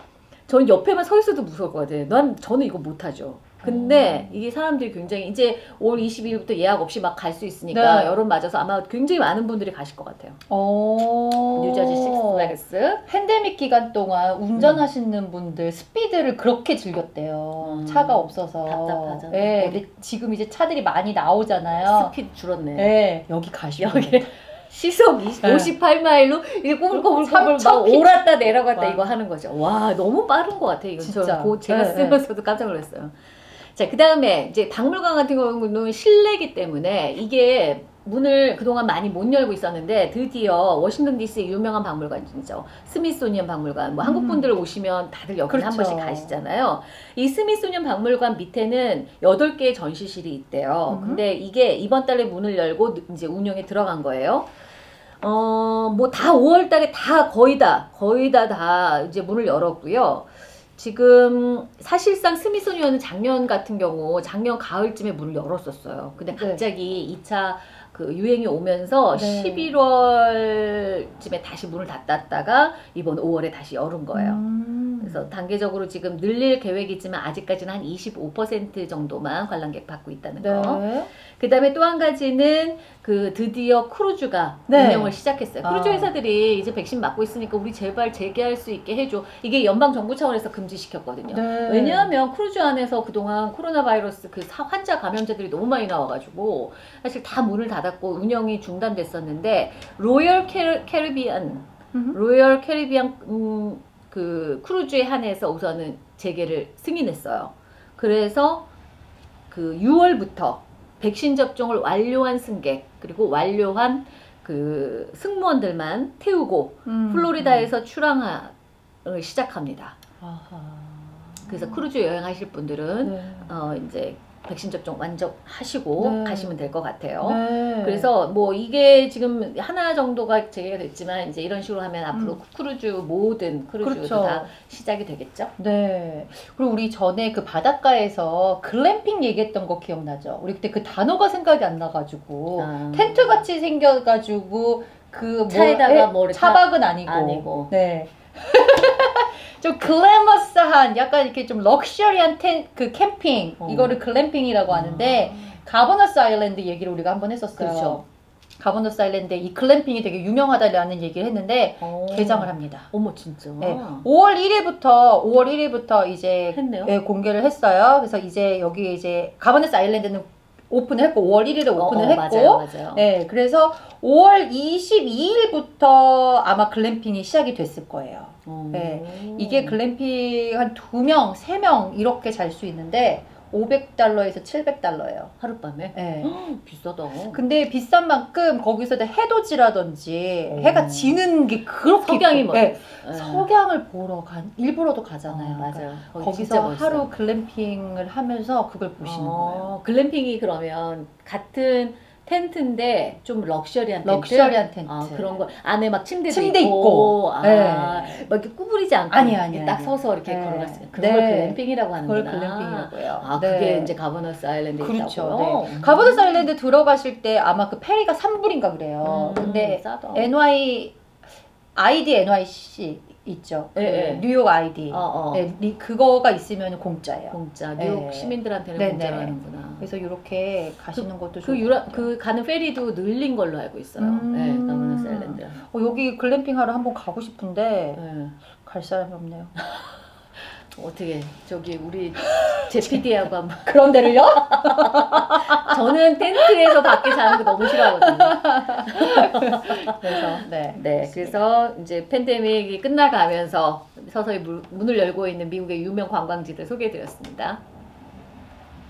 전 옆에만 서 있어도 무서울 것 같아요. 난 저는 이거 못 하죠. 근데 음. 이게 사람들이 굉장히 이제 5월 22일부터 예약 없이 막 갈 수 있으니까 네. 여름 맞아서 아마 굉장히 많은 분들이 가실 것 같아요. 어. 뉴저지 식스플래그스. 팬데믹 기간 동안 운전하시는 분들 스피드를 그렇게 즐겼대요. 음. 차가 없어서. 답답하잖아. 예, 근데 지금 이제 차들이 많이 나오잖아요. 스피드 줄었네. 예, 여기 가시면 여기 시속 20, 네. 58마일로 이게 꼬불꼬불꼬불 막. 오랐다 내려갔다 와. 이거 하는 거죠. 와 너무 빠른 것 같아 이거. 진짜. 저 고- 제가 네, 쓰면서도 깜짝 놀랐어요. 자, 그 다음에 이제 박물관 같은 경우는 실내기 때문에 이게 문을 그동안 많이 못 열고 있었는데 드디어 워싱턴 DC의 유명한 박물관이죠. 스미소니언 박물관. 뭐 한국 음. 분들 오시면 다들 여기 한 그렇죠. 번씩 가시잖아요. 이 스미소니언 박물관 밑에는 8개의 전시실이 있대요. 음. 근데 이게 이번 달에 문을 열고 이제 운영에 들어간 거예요. 어, 뭐 다 5월 달에 다 거의 다, 거의 다다 이제 문을 열었고요. 지금 사실상 스미소니언은 작년 같은 경우 작년 가을쯤에 문을 열었었어요. 근데 네. 갑자기 2차 그 유행이 오면서 네. 11월쯤에 다시 문을 닫았다가 이번 5월에 다시 열은 거예요. 음. 그래서 단계적으로 지금 늘릴 계획이지만 아직까지는 한 25% 정도만 관람객 받고 있다는 거. 네. 그 다음에 또 한 가지는 그 드디어 크루즈가 네. 운영을 시작했어요. 크루즈 아. 회사들이 이제 백신 맞고 있으니까 우리 제발 재개할 수 있게 해줘. 이게 연방 정부 차원에서 금지시켰거든요. 네. 왜냐하면 크루즈 안에서 그동안 코로나 바이러스 그 사- 환자 감염자들이 너무 많이 나와가지고 사실 다 문을 닫았고 운영이 중단됐었는데 로열 캐, 캐리비안 음. 로열 캐리비안 음, 그 크루즈에 한해서 우선은 재개를 승인했어요. 그래서 그 6월부터 백신 접종을 완료한 승객 그리고 완료한 그 승무원들만 태우고 음. 플로리다에서 출항을 시작합니다. 아하. 그래서 크루즈 여행하실 분들은 네. 어 이제 백신 접종 완전 하시고 네. 가시면 될 것 같아요. 네. 그래서 뭐 이게 지금 하나 정도가 재개가 됐지만 이제 이런 식으로 하면 앞으로 크루즈 모든 크루즈도 음. 그렇죠. 다 시작이 되겠죠. 네. 그리고 우리 전에 그 바닷가에서 글램핑 얘기했던 거 기억나죠? 우리 그때 그 단어가 생각이 안 나가지고 아. 텐트 같이 생겨가지고 그 뭐- 차에다가 에, 뭐를 차박은 아니고. 아니고. 네. 좀 글래머스한 약간 이렇게 좀 럭셔리한 텐, 그 캠핑 어. 이거를 글램핑이라고 하는데 가버너스 아일랜드 얘기를 우리가 한번 했었어요. 그렇죠. 가버너스 아일랜드 이 글램핑이 되게 유명하다라는 얘기를 했는데 어. 개장을 합니다. 어머 진짜. 네. 5월 1일부터 5월 1일부터 이제. 예, 공개를 했어요. 그래서 이제 여기 이제 가버네스 아일랜드는 오픈했고 5월 1일에 어, 오픈을 어, 했고 맞아요, 맞아요. 네, 그래서 5월 22일부터 아마 글램핑이 시작이 됐을 거예요. 어. 네. 이게 글램핑 한 두 명, 세 명 이렇게 잘 수 있는데 500달러에서 700달러예요. 하룻밤에 네. 비싸다. 근데 비싼 만큼 거기서 해돋이라든지 오. 해가 지는 게 그렇게 석양이. 뭐 네. 네. 석양을 보러 간 일부러도 가잖아요. 어, 그러니까 맞아요. 거기 진짜 거기서 멋있어요. 하루 글램핑을 하면서 그걸 보시는 어, 거예요. 글램핑이 그러면 같은 텐트인데 좀 럭셔리한 텐트. 럭셔리한 텐트. 아, 그런 거 안에 막 침대도 침대 있고, 있고. 아, 네. 막 이렇게 구부리지 않고 아니, 아니, 딱. 서서 이렇게 네. 있는 그런 네. 걸 글램핑이라고 하는구나. 그걸 글램핑이라고 요. 아, 네. 그게 이제 가버너스 아일랜드에 그렇죠. 있다고요? 네. 가버너스 아일랜드 들어가실 때 아마 그 페리가 3불인가 그래요. 음, 근데 싸다. NY ID NYC 있죠. 예, 그 예. 뉴욕 ID. 어, 어. 네, 리- 그거가 있으면 공짜예요. 공짜 네. 뉴욕 시민들한테는 네, 공짜로 네. 하는구나. 그래서 이렇게 가시는 것도 그 좋고. 유라 그 가는 페리도 늘린 걸로 알고 있어요. 음. 네, 가버너스 아일랜드. 어, 여기 글램핑 하러 한번 가고 싶은데 네. 갈 사람이 없네요. 어떻게 저기 우리 제 PD하고 한번 그런 데를요? 저는 텐트에서 밖에 자는 거 너무 싫어하거든요. 그래서 네. 네, 그래서 이제 팬데믹이 끝나가면서 서서히 문- 문을 열고 있는 미국의 유명 관광지들 소개해드렸습니다.